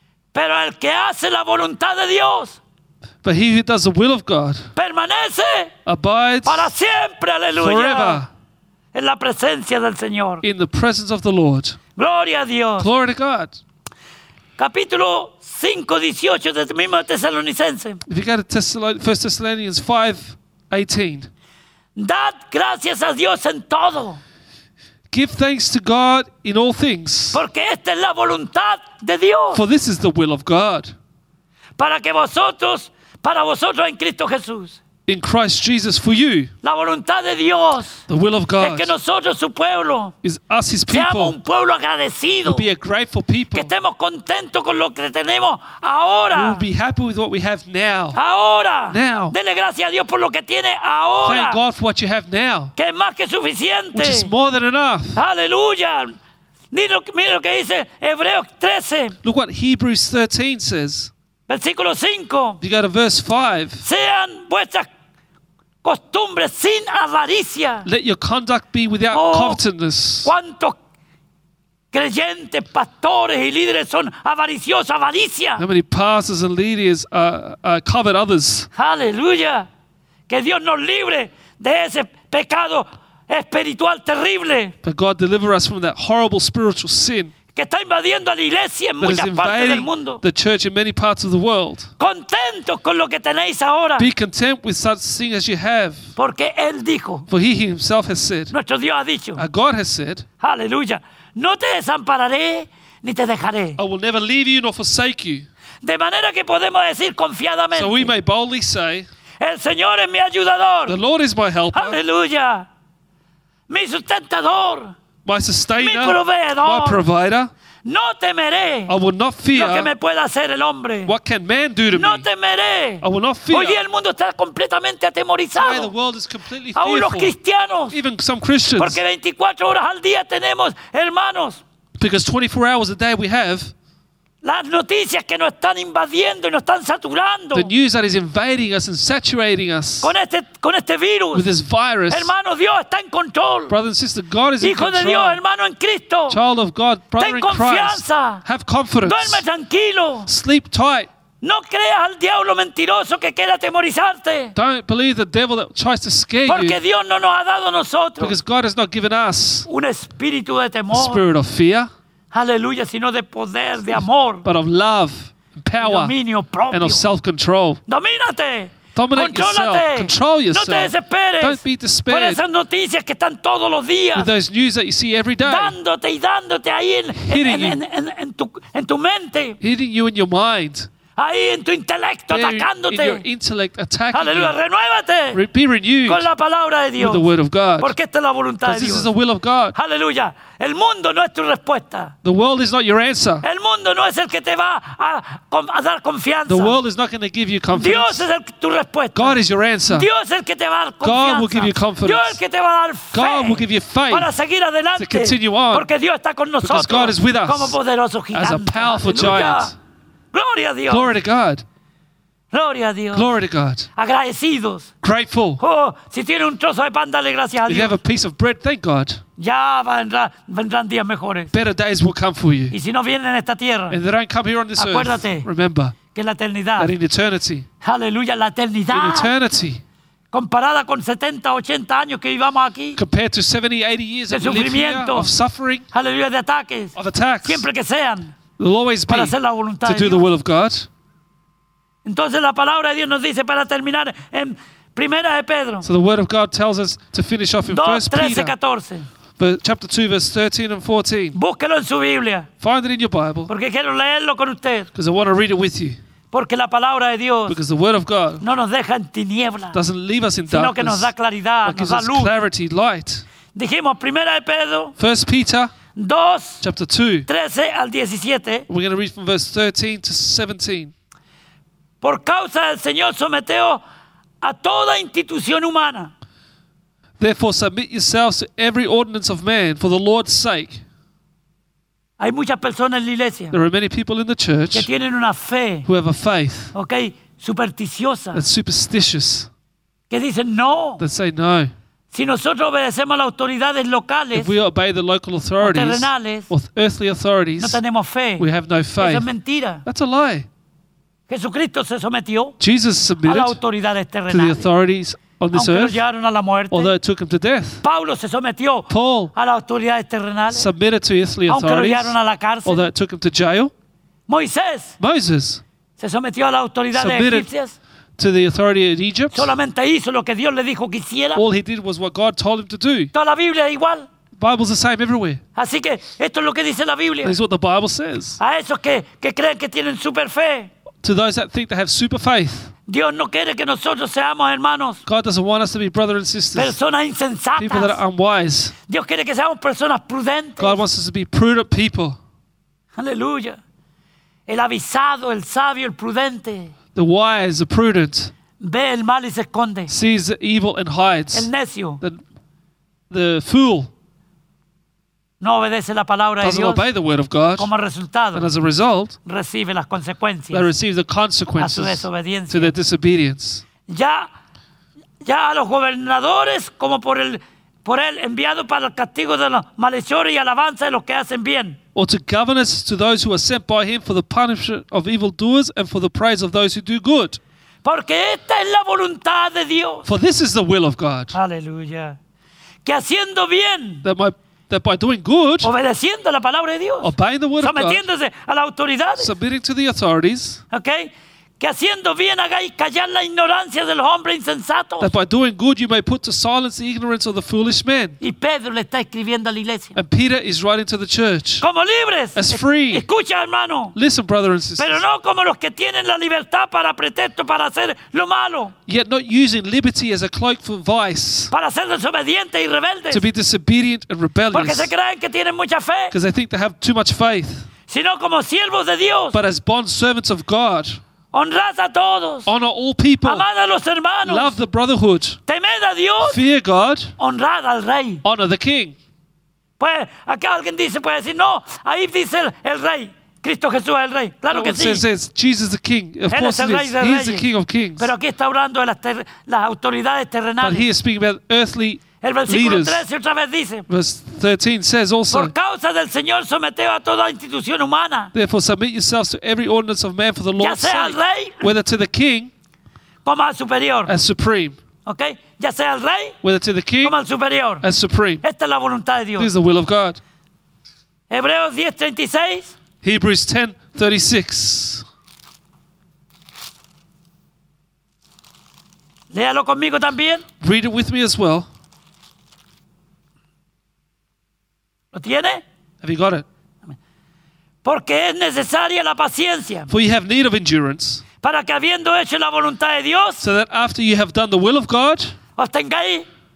Pero el que hace la voluntad de Dios But he who does the will of God permanece abides para siempre, aleluya, forever en la presencia del Señor. in the presence of the Lord. Gloria a Dios. Glory to God. Capítulo 5, 18 del este mismo Tesalonicense. If you go to Thessalon- 1 Thessalonians 5 18, Dad gracias a Dios en todo, give thanks to God in all things, porque esta es la voluntad de Dios for this is the will of God para que vosotros, para vosotros en Cristo Jesús. in Christ Jesus for you. La voluntad de Dios The will of es God que nosotros, su pueblo, is us, his seamos people, un pueblo agradecido, be que a grateful people. estemos contentos con lo que tenemos We'll ahora. be happy with what we have now. Ahora, Now. dele gracias a Dios por lo que tiene ahora, Thank God for what you have now, que es más que suficiente. which is more than enough. Aleluya. Mira lo que- mira lo que dice Hebreos 13, Look what Hebrews 13 says. versículo 5. If you go to verse 5, sean vuestras costumbres sin avaricia. let your conduct be without Oh. covetousness. ¿Cuántos creyentes, pastores y líderes son avariciosos? Avaricia. How many pastors and leaders uh, uh, covet others? Aleluya. Que Dios nos libre de ese pecado espiritual terrible But God deliver us from that horrible spiritual sin que está invadiendo a la iglesia en that is muchas partes del invading mundo. the church in many parts of the world. Contentos con lo que tenéis ahora. Be content with such things as you have, Porque Él dijo, for he himself has said, nuestro Dios ha dicho, our God has said, aleluya, no te desampararé ni te dejaré. I will never leave you nor forsake you. De manera que podemos decir So we confiadamente, may boldly say, El Señor es mi ayudador. The Lord is my helper, Aleluya. Mi sustentador. my Mi sustainer, my proveedor. provider. No temeré I will lo not que me fear pueda hacer el hombre. what can man do to No me. temeré. I will not fear. Hoy el mundo está completamente Why the atemorizado. world is completely Aún los fearful. cristianos. Even some Christians, Porque 24 horas al día tenemos, hermanos, because 24 hours a day we have, las noticias que nos están invadiendo y nos están saturando the news that is invading us and saturating us con este, con este with virus. this virus. Hermano, Dios está en control. Brother and sister, God is in Hijo de Dios, Pues control. hermano en Cristo. Child of God, brother in Christ, confianza. have confidence. Duerme tranquilo. Sleep tight. No creas al diablo mentiroso que quiere atemorizarte. Don't believe the devil that tries to scare Porque you Dios no nos ha dado a nosotros because God has not given us un espíritu de a temor. spirit of fear, Aleluya, sino de poder, de amor, but of love, and power, dominio and propio. of self control. Domínate. Dominate Contrólate. yourself. Control No te yourself. desesperes. Don't be Por despaired. esas noticias que están todos los días With those news that you see every day, dándote y dándote ahí en, en, Hitting en- en- en tu, en tu mente, hitting you in your mind, ahí en tu intelecto, there in your atacándote. intellect, attacking Aleluya, you. renuévate Re- Be renewed con with la palabra de Dios. the word of God. Porque esta es la voluntad de Because this is Dios. the will of God. Aleluya. El mundo no es tu respuesta. The world is not your answer. El mundo no es el que te va a, a dar confianza. The world is not going to give you Dios confidence. es el, tu respuesta. God is your answer. Dios es el que te va a dar confianza. will give you confidence. Dios es el que te va a dar fe. God will give you faith para seguir adelante. to continue on. Porque Dios está con nosotros. God is with us como poderoso as gigante. a powerful Aleluya. giant. Gloria a Dios. Glory to God. Gloria a Dios. Glory to God. Agradecidos. Grateful. Oh, si tiene un trozo de pan, dale gracias a If you Dios. have a piece of bread, thank God. Ya vendrá- vendrán días mejores. Better days will come for you. Y si no vienen a esta tierra, And they don't come here on this Acuérdate. Ah. earth. Remember que la eternidad, that in eternity, aleluya, la in eternidad, eternity, comparada con 70, 80 años que vivamos aquí, compared to 70, 80 years that De we live here sufrimiento. of suffering, aleluya, de ataques, of attacks, siempre que sean, there'll always be para hacer la voluntad to de do the Dios. will of God. Entonces la palabra de Dios nos dice para terminar en Primera de Pedro So the word of God tells us to finish off in 1 2, 13, Peter 14. ver- chapter 2, verse 13 and 14. Búsquelo en su Biblia, Find it in your Bible porque quiero leerlo con usted, because I want to read it with you. porque la palabra de Dios Because the word of God no nos deja en tinieblas, doesn't leave us in sino que nos darkness, da claridad, but nos gives da us luz. clarity, light. Dijimos Primera de Pedro 1 Peter 2, chapter 2. 13 al 17. We're going to read from verse 13 to 17. Por causa del Señor someteo a toda institución humana, Therefore, submit yourselves to every ordinance of man for the Lord's sake. Hay muchas personas en la iglesia There are many people in the que church tienen una fe, who have a faith ¿ok? Supersticiosa, that's superstitious, que dicen, no, that say, no, si nosotros obedecemos a las autoridades locales, if we obey the local authorities terrenales, or th- earthly no authorities, tenemos fe. we have no Eso faith. es mentira. That's a lie. Jesucristo se sometió Jesus a las submitted autoridades to the terrenales, authorities on this aunque lo earth, llevaron a la muerte. although it took him to death. Pablo se sometió Paul a las autoridades terrenales, submitted to earthly aunque lo authorities, llevaron a la although cárcel. it took him to jail. Moisés Moses se sometió a las autoridades Submitted. egipcias, to the authority in Egypt. solamente hizo lo que Dios le dijo que hiciera. All he did was what God told him to do. Toda la Biblia es igual. Bible's the same everywhere. Así que esto es lo que dice la Biblia. That's what the Bible says. A esos que, que creen que tienen super fe. To those that think they have super faith, Dios no quiere que nosotros seamos hermanos, God doesn't want us to be brother and sisters, personas people that insensatas. are unwise. Dios quiere que seamos personas prudentes. God wants us to be prudent people, Aleluya. El avisado, el sabio, el prudente the wise, the prudent, ve el mal y se esconde. sees the evil and El hides. necio The, the fool no obedece la palabra de doesn't Dios. obey the word of God, Como and resultado, as a result, recibe las they consecuencias receive the a su consequences to desobediencia. their disobedience. Ya, ya a los gobernadores, como por el por él enviado para el castigo de los malhechores y alabanza de los que hacen bien. or to governors to those who are sent by him for the punishment of evildoers and for the praise of those who do good. Porque esta es la voluntad de Dios. For this is the will of God, Aleluya. Que haciendo bien, that, my, that by doing good, obedeciendo la palabra de Dios, obeying the word of God, sometiéndose a las autoridades, submitting to the authorities, ¿ok? que haciendo bien hagáis callar la ignorancia del hombre insensato. that by doing good you may put to silence the ignorance of the foolish man. Y Pedro le está escribiendo a la iglesia. And Peter is writing to the church. Como libres. As free. Escucha, hermano. Listen, brother and Pero sister, no como los que tienen la libertad para pretexto para hacer lo malo, yet not using liberty as a cloak for vice, para ser desobedientes y to rebeldes, be disobedient and porque rebellious, se creen que tienen mucha fe, because they think they have too much faith. sino como siervos de Dios. But as bond servants of God, Honrad a todos, honor all people, amad a los hermanos, love the brotherhood, temed a Dios, fear God, honrad al rey. honor the king. Pues acá alguien dice, puede decir, no, ahí dice el, el rey, Cristo Jesús es el rey. Claro que It says, sí. says Jesus the king. Of Él es course el it rey is. de He is the reyes. king of kings. Pero aquí está hablando de las, ter- las autoridades But terrenales. here speaking about earthly El versículo leaders. 13 otra vez dice, Verse 13 says also, Por causa del Señor someteo a toda institución humana, Therefore submit yourselves to every ordinance of man for the ya Lord's sea al sake, rey whether to the king como al superior. as supreme, ¿Ok? Ya sea al rey whether to the king como al superior. as supreme. Esta es la voluntad de This Dios. is the will of God. Hebreos 10:36. Hebrews 10, 36. Léalo conmigo también. Read it with me as well. ¿Lo tiene? Have you got it? Porque es necesaria la paciencia For you have need of endurance, para que habiendo hecho la voluntad de Dios, so that after you have done the will of God, obtengáis